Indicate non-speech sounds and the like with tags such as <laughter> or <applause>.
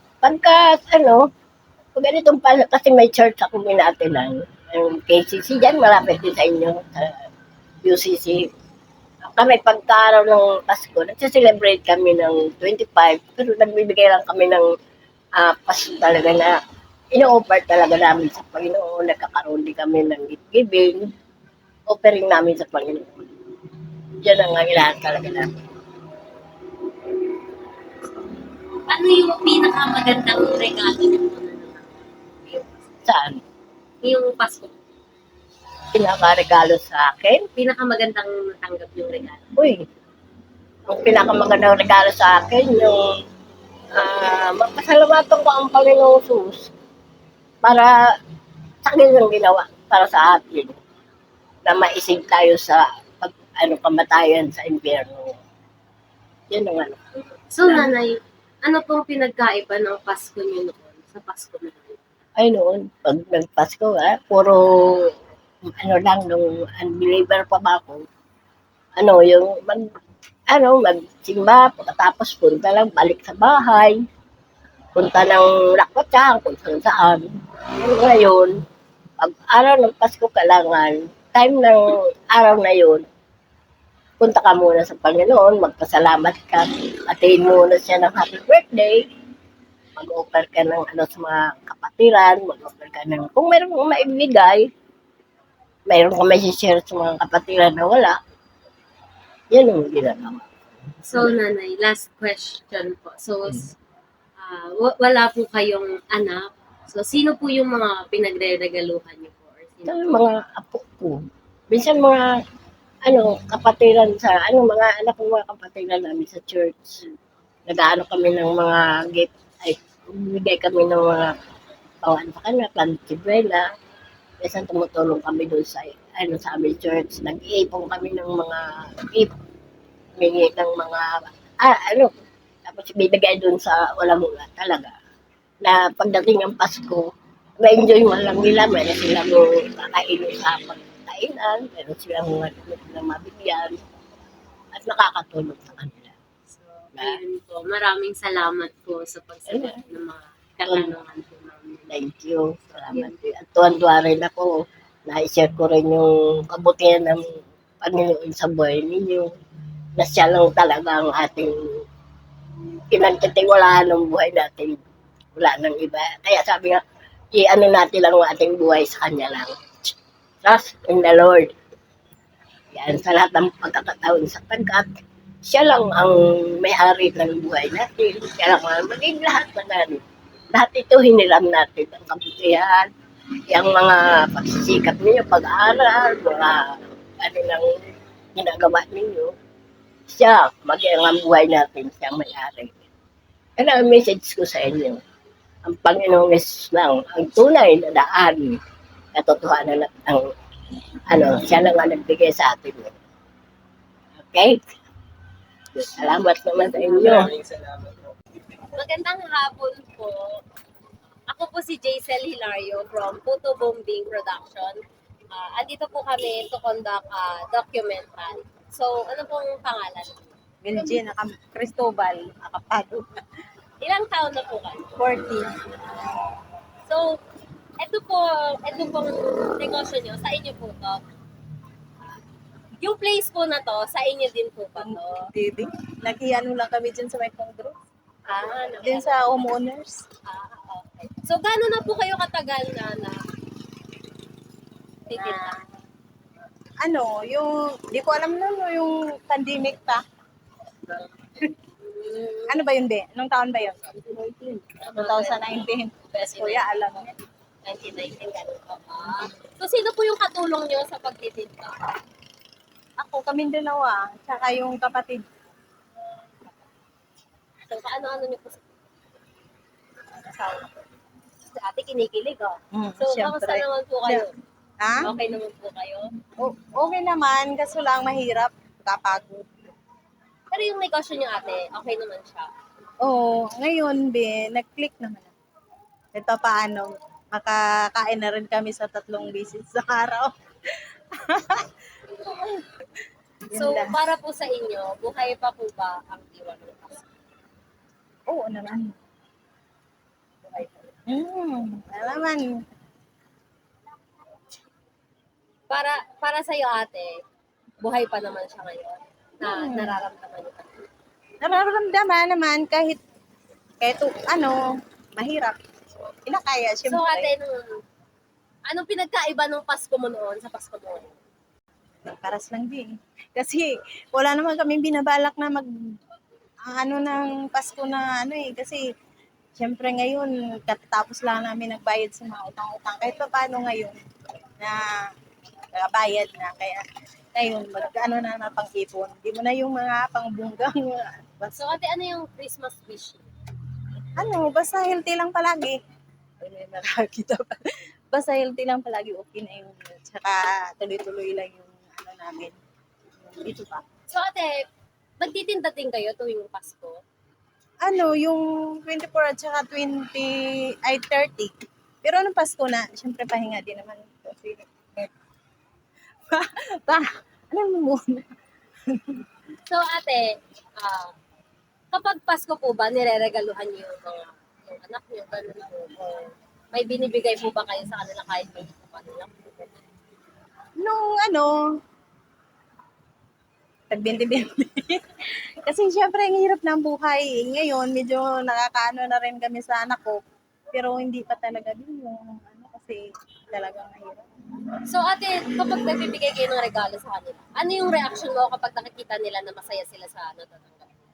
Pagka, ano, ganitong pa, kasi may church ako minatilan, yung KCC dyan, malapit din sa inyo, sa UCC. Kami pagkaraw ng Pasko, nagsiselebrate kami ng 25, pero nagbibigay lang kami ng uh, Pasko talaga na ino-offer talaga namin sa Panginoon, nagkakaroon din kami ng gift giving, offering namin sa Panginoon. Yan ang kailangan talaga namin. Ano yung pinakamagandang regalo naman? Saan? Yung Pasko. Pinakaregalo sa akin? Pinakamagandang natanggap yung regalo. Uy, ang pinakamagandang regalo sa akin, yung uh, magpasalamatan ko ang Panginoong Sus para sa akin ang ginawa para sa atin na maisig tayo sa pag, ano, kamatayan sa impyerno. Yan ang ano. So, nanay, ano pong pinagkaiba ng Pasko niyo noon sa Pasko ngayon? Ay noon, pag nagpasko ha, puro ano lang, nung unbeliever pa ba ako, ano, yung mag, ano, magsimba, pagkatapos punta lang, balik sa bahay, punta ng lakwatsa, kung saan saan. Pero ngayon, pag araw ng Pasko kailangan, time ng araw na yun, punta ka muna sa Panginoon, magpasalamat ka, atiin muna siya ng happy birthday, mag-offer ka ng ano sa mga kapatiran, mag-offer ka ng, kung meron kang maibigay, mayroon ka may share sa mga kapatiran na wala, yan ang ginagawa. So, nanay, last question po. So, wa- wala po kayong anak. So, sino po yung mga pinagre-regaluhan niyo po? Or sino Ito mga apo ko. Minsan mga ano, kapatiran sa, ano, mga anak ng mga kapatiran namin sa church. Nag-ano kami ng mga gift, ay, bigay kami ng mga pang sa kanila, plantibela. Minsan tumutulong kami doon sa, ano, sa aming church. Nag-iipon kami ng mga gift. Mingi ng mga, ah, ano, tapos bibigay doon sa walang mula talaga. Na pagdating ng Pasko, ma-enjoy mo lang nila, meron silang kakainin sa pagkainan, meron silang mga na mabigyan, at nakakatulong sa kanila. So, ayun po. Maraming salamat po sa pagsagot ng mga katanungan po. Thank you. Salamat. At tuwan-tuwa rin ako. Na-share ko rin yung kabutihan ng Panginoon sa buhay ninyo. Na siya lang talaga ang ating pinagtitiwalaan ng buhay natin. Wala nang iba. Kaya sabi nga, i-ano natin lang ang ating buhay sa Kanya lang. Trust in the Lord. Yan, sa lahat ng pagkakataon sa pagkat siya lang ang may-ari ng buhay natin. Siya lang ang maging lahat na natin. Lahat ito hiniram natin ang kabutihan, yung mga pagsisikap niyo, pag-aaral, mga ano lang, ginagawa ninyo, siya, mag-iang ang buhay natin, siya ang may-ari. Yan ang message ko sa inyo. Ang Panginoong Jesus lang, ang tunay na daan, katotohanan at ang ano, siya lang ang nagbigay sa atin. Okay? Salamat naman sa inyo. Maraming salamat. Magandang hapon po. Ako po si Jaisel Hilario from Puto Bombing Production. Ah, andito po kami to conduct a documentary. So, ano pong pangalan? Virgin, naka Cristobal, nakapagod. Ilang taon na po kayo? 40. So, ito po, ito pong negosyo nyo, sa inyo po to. Yung place po na to, sa inyo din po ba to? Baby. Nag-ano lang kami dyan sa may Congro. Ah, naka- sa homeowners. ah, okay. So, gano'n na po kayo katagal na na titinda? Ano, yung, di ko alam na, no, yung pandemic pa. <laughs> ano ba yun, Be? Anong taon ba yun? 2019. Best kuya, alam mo. 1919, ganun po. Ah. So, sino po yung katulong nyo sa pagtitinda? Ako, kaming dalawa. Tsaka yung kapatid. So, paano-ano nyo po sa asawa? Si ate kinikilig, oh. Mm, So, syempre. kamusta naman po kayo? Ha? Okay naman po kayo? O- okay naman, kaso lang mahirap. Kapagod. Pero yung negosyo nyo, ate, okay naman siya. Oo, ngayon, Be, nag-click naman. Ito paano, makakain na rin kami sa tatlong bisis sa araw. <laughs> Yun So, lang. para po sa inyo, buhay pa po ba ang ng Pasko? Oo naman. Hmm, alaman. Para, para sa iyo, ate, buhay pa naman siya ngayon na Hmm. nararamdaman niyo. Nararamdaman naman kahit, kahit ano, mahirap. Inakaya, syempre. So, ate, nung, anong pinagkaiba ng Pasko mo noon sa Pasko mo? Paras lang din. Kasi wala naman kami binabalak na mag ang ano ng Pasko na ano eh. Kasi syempre ngayon, katatapos lang namin nagbayad sa mga utang-utang. Kahit pa paano ngayon na nakabayad na. Kaya ngayon, mag ano na na pang-ipon. Hindi mo na yung mga pangbunggang <laughs> basta, So, ate, ano yung Christmas wish? ano, basta healthy lang palagi. Ay, may nakakita pa. <laughs> Basta healthy lang palagi, okay na yung Tsaka tuloy-tuloy lang yung ano namin. Dito pa. So, ate, nagtitinda din kayo tuwing Pasko? ano, yung 24 at saka 20, ay 30. Pero nung Pasko na, syempre pahinga din naman. Kasi, <laughs> pa, pa, alam mo muna. So, ate, ah, kapag Pasko po ba, nireregaluhan niyo yung mga yung anak niyo, ganun po, o may binibigay po ba kayo sa kanila kahit may po kanila? Nung ano, tagbinti-binti. <laughs> Kasi syempre, ang hirap ng buhay. Ngayon, medyo nakakaano na rin kami sa anak ko. Pero hindi pa talaga din yung ano, kasi talagang mahirap. So, ate, kapag nagbibigay kayo ng regalo sa kanila, ano yung reaction mo kapag nakikita nila na masaya sila sa natatanggap?